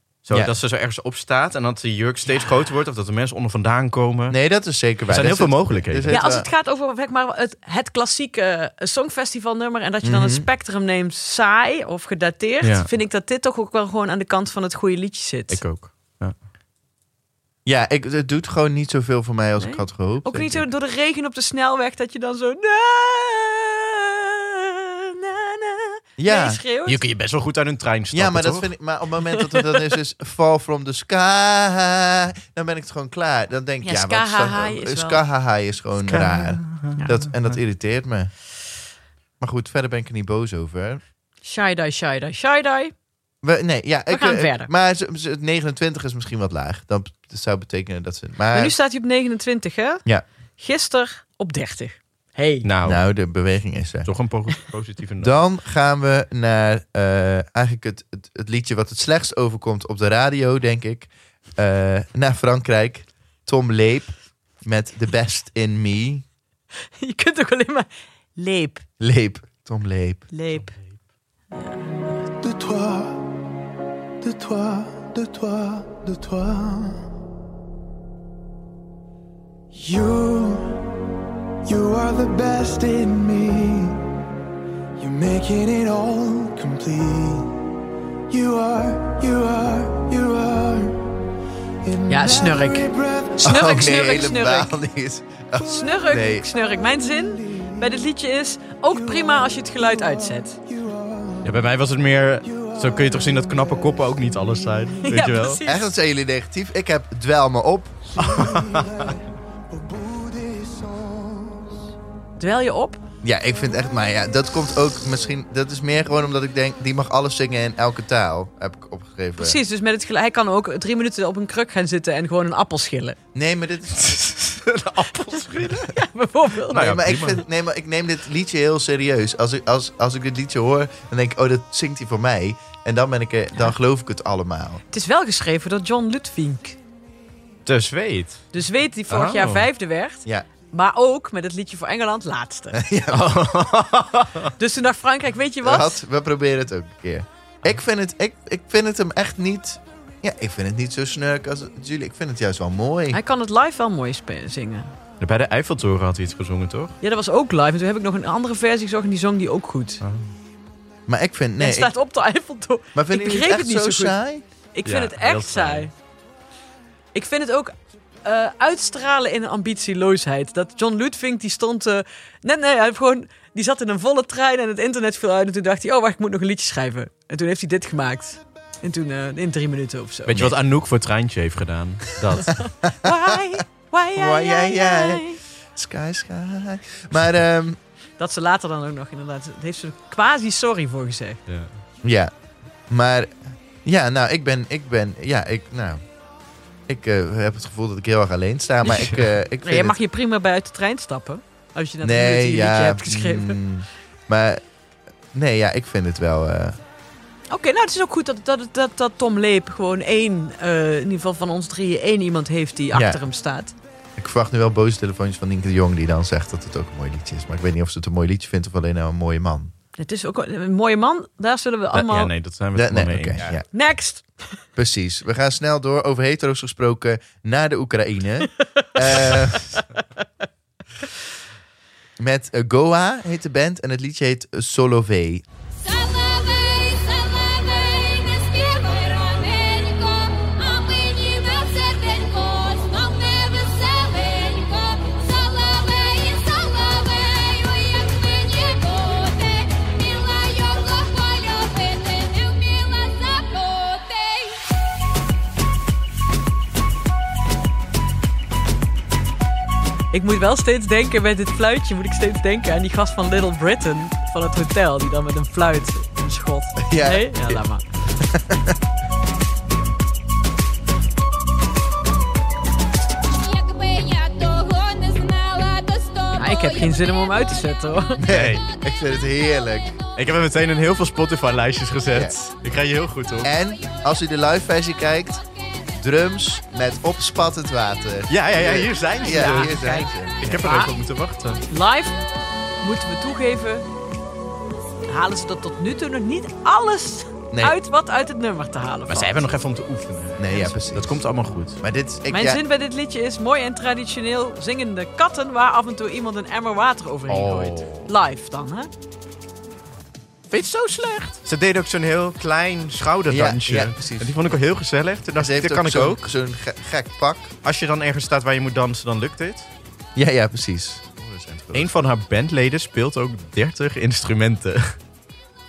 Zo, Ja. Dat ze zo ergens op staat en dat de jurk steeds groter wordt. Of dat de mensen onder vandaan komen. Nee, dat is zeker waar. zijn Dat heel veel is- mogelijkheden. dus Ja, het- als het gaat over zeg maar, het, het klassieke songfestival nummer en dat je dan Mhm. het spectrum neemt saai of gedateerd, Ja. vind ik dat dit toch ook wel gewoon aan de kant van het goede liedje zit. Ik ook. Ja. Ja, ik, het doet gewoon niet zoveel voor mij als Nee. ik had gehoopt. Ook denk niet ik. zo door de regen op de snelweg dat je dan zo. Na, na, na, Ja. mee schreeuwt. Hier kun je best wel goed uit een trein stappen, Ja, maar, dat toch? vind ik, maar op het moment dat het dan is, is Fall from the Sky, dan ben ik het gewoon klaar. Dan denk ik, Ja, ja, wat is dat- skahahai is wel- skahahai is gewoon raar. Ja. Dat, en dat irriteert me. Maar goed, verder ben ik er niet boos over. Shy-die, shy-die, shy-die. We, nee, ja, ik, gaan eh, verder. Maar ze- ze- het 29 is misschien wat laag. Dat b- dat zou betekenen dat ze... Maar, Maar nu staat hij op 29, hè? Ja. Gisteren op 30. Hey. Nou, nou, de beweging is er. toch een po- positieve noot. Dan gaan we naar eh, eigenlijk het, het, het liedje wat het slechtst overkomt op de radio, denk ik. Eh, naar Frankrijk. Tom Leep met The Best in Me. Je kunt ook alleen maar. Leep, Leep. Tom Leep. leep. Oh, de toi, de toi, de toi, de toi. You, you are the best in me. You're making it all complete. You are, you are, you are. in Ja, snurk. every breath Snurk, Oh, nee, snurk, helemaal snurk. niet. Oh, Snurk, Nee. snurk. Mijn zin bij dit liedje is ook prima als je het geluid uitzet. Ja, bij mij was het meer... Zo kun je toch zien dat knappe koppen ook niet alles zijn. Weet ja, je wel? precies. Echt, dat zijn jullie negatief. Ik heb dwel me op. Dwel je op? Ja, ik vind echt, maar ja, dat komt ook misschien... Dat is meer gewoon omdat ik denk, die mag alles zingen in elke taal. Heb ik opgegeven. Precies, dus met het geluid. Hij kan ook drie minuten op een kruk gaan zitten en gewoon een appel schillen. Nee, maar dit is... Nou Ja, bijvoorbeeld. Nou ja, nee, maar ik prima. vind, nee, maar ik neem dit liedje heel serieus. Als ik, als, als ik dit liedje hoor, dan denk ik, oh, dat zingt hij voor mij. En dan, ben ik er, dan geloof ik het allemaal. Het is wel geschreven door John Ludwig. Te zweet. De zweet die vorig Oh. jaar vijfde werd. Ja. Maar ook met het liedje voor Engeland laatste. Dus toen dacht Frankrijk, weet je wat? Wat? We proberen het ook een keer. Ah. Ik vind het, ik, ik vind het hem echt niet... Ja, ik vind het niet zo snurk als het- jullie. Ik vind het juist wel mooi. Hij kan het live wel mooi spe- zingen. Bij de Eiffeltoren had hij iets gezongen, toch? Ja, dat was ook live. En toen heb ik nog een andere versie gezocht en die zong die ook goed. Maar ik vind... Nee, Nee, het staat op de Eiffeltoren. ik- maar vinden ik jullie het begreep echt het zo niet zo goed. saai? Ik Ja, vind het heel echt saai. saai. Ik vind het ook eh, uitstralen in een ambitieloosheid. Dat John Ludwig, die stond... eh, net, nee, hij heeft gewoon, die zat in een volle trein en het internet viel uit. En toen dacht hij, oh wacht, ik moet nog een liedje schrijven. En toen heeft hij dit gemaakt. En toen eh, in drie minuten of zo. Weet je wat Anouk voor Treintje heeft gedaan? Dat. Why? Why? Why, why, why, why, why? why? Sky, sky. Maar ehm, Dat ze later dan ook nog inderdaad... Daar heeft ze er quasi sorry voor gezegd. Ja. ja. Maar ja, nou, ik ben... Ik ben ja, ik... Nou, ik eh, heb het gevoel dat ik heel erg alleen sta. Maar ik, eh ik vind Nee, je mag het- hier prima bij uit de trein stappen. Als je net een nee, liedje ja, hebt geschreven. mm, maar nee, ja, ik vind het wel... eh, Oké, nou het is ook goed dat, dat, dat, dat Tom Leep gewoon één, eh, in ieder geval van ons drieën, één iemand heeft die achter hem staat. Ik verwacht nu wel boze telefoontjes van Nienke de Jong... die dan zegt dat het ook een mooi liedje is. Maar ik weet niet of ze het een mooi liedje vindt of alleen nou een mooie man. Het is ook een mooie man, daar zullen we allemaal... Ja, nee, dat zijn we Nee, het nee, allemaal mee oké, eens. ja. Next! Precies. We gaan snel door. Over hetero's gesproken naar de Oekraïne. Eh, met eh, Goa heet de band en het liedje heet Solovey. Соловей, соловей, не співай раненько, а мені веселенько, знов не веселенько. Соловей, соловей, ой, як мені буде, вміла його полюбити, не вміла забути. Ik moet wel steeds denken met dit fluitje, moet ik steeds denken aan die gast van Little Britain van het hotel, die dan met een fluit een schot. Ja. Nee? Ja, laat maar. Якби я того не знала, то з Ja, Nou, ik heb geen zin om hem uit te zetten hoor. Nee. Ik vind het heerlijk. Ik heb hem meteen in heel veel Spotify-lijstjes gezet. Ik krijg je heel goed op. En als u de live versie kijkt, drums met opspattend water. Ja, ja, ja, hier zijn ze. Ja, dus. hier zijn ze. Ik heb er even op moeten wachten. Live, moeten we toegeven, halen ze dat tot nu toe nog niet alles Nee. uit wat uit het nummer te halen Maar valt. ze hebben nog even om te oefenen. Nee, ja, precies. Dat komt allemaal goed. Maar dit, ik, Mijn ja, zin bij dit liedje is mooi en traditioneel zingende katten waar af en toe iemand een emmer water overheen gooit. Live dan, hè? Vind je het zo slecht? Ze deden ook zo'n heel klein schouderdansje. Ja, ja, precies. En die vond ik wel heel gezellig. Toen dacht ze ik, heeft dit kan ik zo'n- ook. Zo'n ge- gek pak. Als je dan ergens staat waar je moet dansen, dan lukt dit. Ja, ja, precies. Een van haar bandleden speelt ook 30 instrumenten.